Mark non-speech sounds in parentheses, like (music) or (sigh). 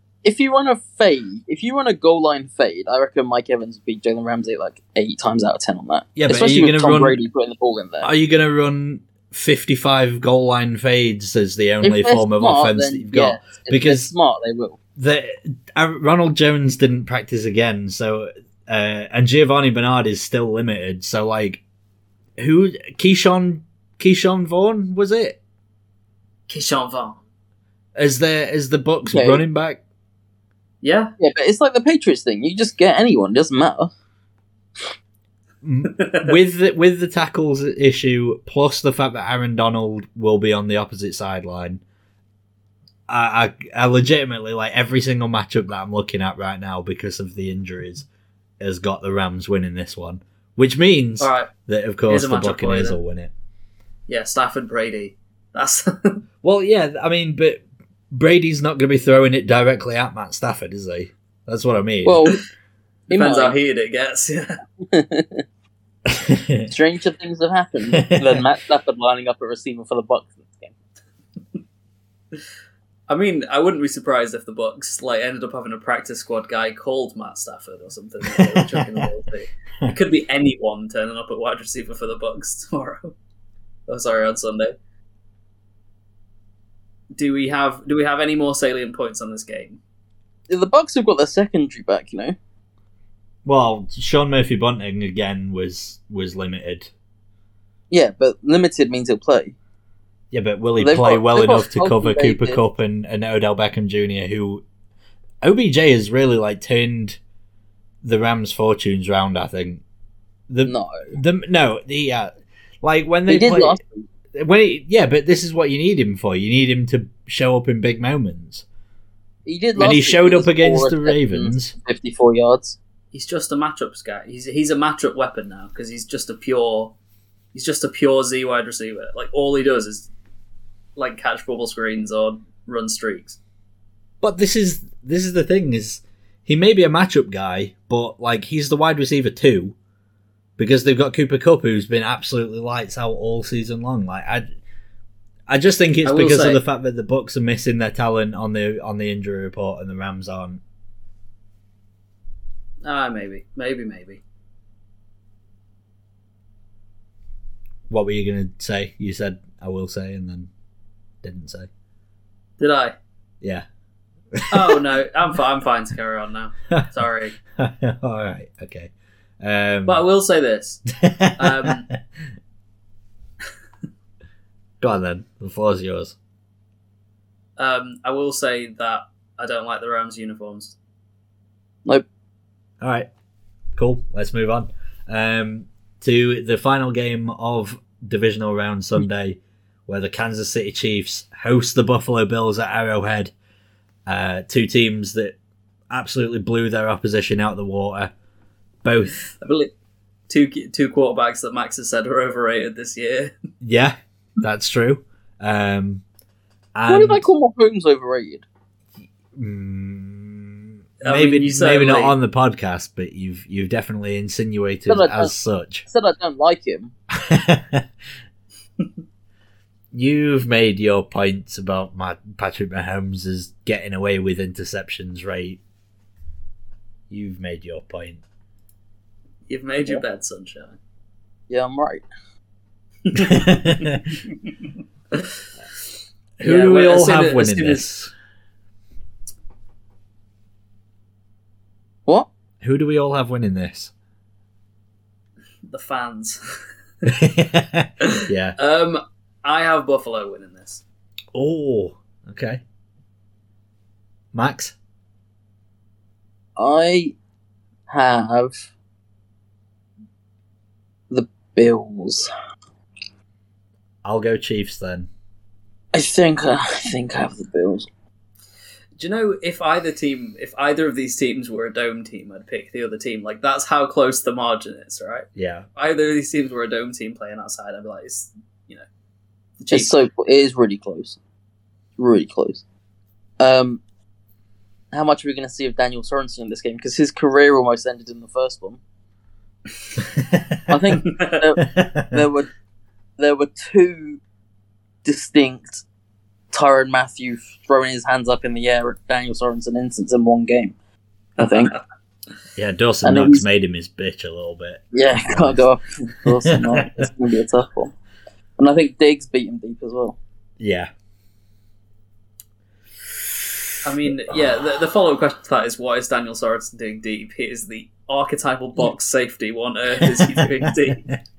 If you run a fade, if you run a goal line fade, I reckon Mike Evans beat Jalen Ramsey like eight times out of ten on that. Yeah, but are especially you with Tom run- Brady putting the ball in there. Are you gonna run fifty-five goal line fades as the only form of smart, offense that you've got? yes. Because- smart, they will. the uh, Ronald Jones didn't practice again, so uh, and Giovani Bernard is still limited. So like, who Ke'Shawn Ke'Shawn Vaughn was it? Ke'Shawn Vaughn. As the as the Bucks Yeah. running back? Yeah. Yeah, but it's like the Patriots thing. You just get anyone. It doesn't matter. With the, with the tackles issue, plus the fact that Aaron Donald will be on the opposite sideline. I, I, I legitimately like every single matchup that I'm looking at right now because of the injuries has got the Rams winning this one, which means All right. that of course the matchup Buccaneers will win it. Yeah. Stafford Brady. That's (laughs) Well, yeah, I mean, but Brady's not going to be throwing it directly at Matt Stafford, is he? That's what I mean. Well, (laughs) depends how heated it gets. Yeah. (laughs) Stranger things have happened than Matt Stafford lining up a receiver for the Bucks this game. I mean, I wouldn't be surprised if the Bucks like ended up having a practice squad guy called Matt Stafford or something. that they were chucking the ball to. It could be anyone turning up at wide receiver for the Bucks tomorrow. Oh, sorry, on Sunday. Do we have do we have any more salient points on this game? The Bucks have got their secondary back, you know. well, Sean Murphy Bunting again was was limited. Yeah, but limited means he'll play. Yeah, but will he They've play got- well enough to cover Cooper Davis. Kupp and, and Odell Beckham Jr., who OBJ has really like turned the Rams' fortunes round. I think the No, the no the uh, like when they they did play, last week. when he, yeah, but this is what you need him for. You need him to show up in big moments. He did. When last he week, showed was up against the Ravens, fifty-four yards. He's just a matchups guy. He's he's a matchup weapon now because he's just a pure, he's just a pure Z wide receiver. Like all he does is like catch bubble screens or run streaks. but this is this is the thing is he may be a matchup guy, but like he's the wide receiver too, because they've got Cooper Kupp who's been absolutely lights out all season long. Like I, I just think it's because say- of the fact that the Bucks are missing their talent on the on the injury report and the Rams aren't. Ah, maybe, maybe, maybe. What were you gonna say? You said I will say and then didn't say. Did I? Yeah. Oh no, I'm fine. I'm fine to carry on now. (laughs) Sorry, (laughs) All right. Okay. Um, but I will say this. (laughs) um, Go on then. The floor's yours. Um, I will say that I don't like the Rams uniforms. Nope. All right. Cool. Let's move on um, to the final game of divisional round Sunday, where the Kansas City Chiefs host the Buffalo Bills at Arrowhead. Uh, two teams that absolutely blew their opposition out of the water. Both, I believe two two quarterbacks that Max has said are overrated this year. yeah, that's true. Um, and Why did I call Mahomes overrated? Mm, I maybe mean, you maybe not on the podcast, but you've you've definitely insinuated as such. I said I don't like him. (laughs) you've made your points about Ma- Patrick Mahomes as getting away with interceptions right? You've made your point. You've made your Yeah. bed, sunshine. Yeah, I'm right. Who Yeah, do we well, all have as- as winning soon as- this? What? Who do we all have winning this? the fans. (laughs) yeah. um, I have Buffalo winning this. Oh, okay. Max? I have the Bills. I'll go Chiefs then. I think uh, I think I have the Bills. Do you know if either team, if either of these teams were a dome team, I'd pick the other team. Like that's how close the margin is, right? Yeah. If either of these teams were a dome team playing outside, I'd be like, it's, you know, the It's so it is really close, really close. Um, how much are we going to see of Daniel Sorensen in this game? Because his career almost ended in the first one. I think there were there were two distinct Tyrann Mathieu throwing his hands up in the air at Daniel Sorensen instance in one game. I think. yeah, Dawson And Knox he's- made him his bitch a little bit. yeah, (laughs) can't go up. Of course not. It's going to be a tough one. And I think Diggs beat him deep as well. Yeah. I mean, yeah. The, the follow-up question to that is, what is Daniel Sorensen doing deep? He is the archetypal box safety. What on earth is he doing deep?